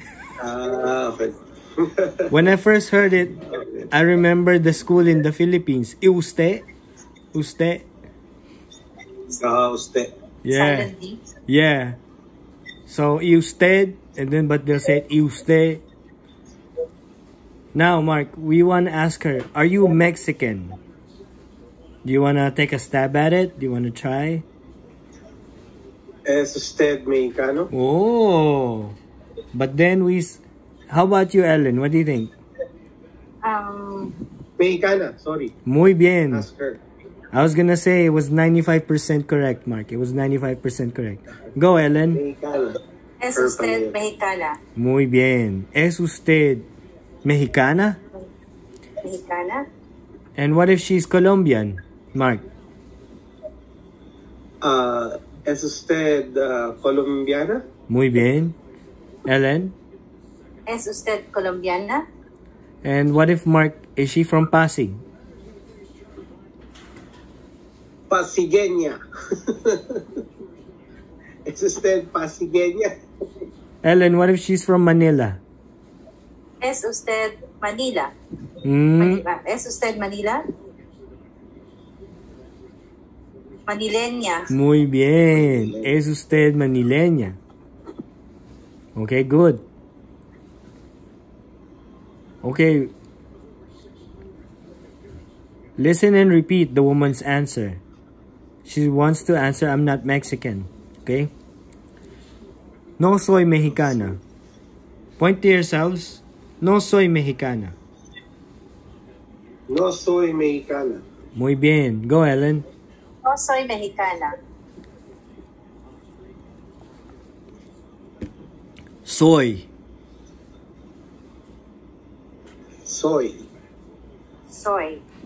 Ah, okay. When I first heard it, I remember the school in the Philippines. ¿Y usted? ¿Usted? Ah, usted. Yeah. Yeah. So, ¿y usted? And then, but they'll say, ¿y usted? Now, Mark, we want to ask her, are you Mexican? Do you want to take a stab at it? Do you want to try? ¿Es usted mexicano? Oh. But then we... s- How about you, Ellen? What do you think? Um, Mexicana, sorry. Muy bien. Ask her. I was gonna say it was 95% correct, Mark. It was 95% correct. Go, Ellen. Mexicana. ¿Es usted también. mexicana? Muy bien. ¿Es usted mexicana? ¿Mexicana? And what if she's Colombian, Mark? Ah, ¿Es usted ah, colombiana? Muy bien. Ellen? ¿Es usted colombiana? And what if Mark, is she from Pasig? Pasigueña. es usted Pasigueña. Ellen, what if she's from Manila? Es usted Manila? Hmm? Manila. Es usted Manila? Manileña. Muy bien. Es usted manileña. Okay, good. Okay. Listen and repeat the woman's answer. She wants to answer, I'm not Mexican. Okay? No soy mexicana. Point to yourselves. No soy mexicana. No soy mexicana. Muy bien. Go, Ellen. No soy mexicana. Soy. Soy. Soy.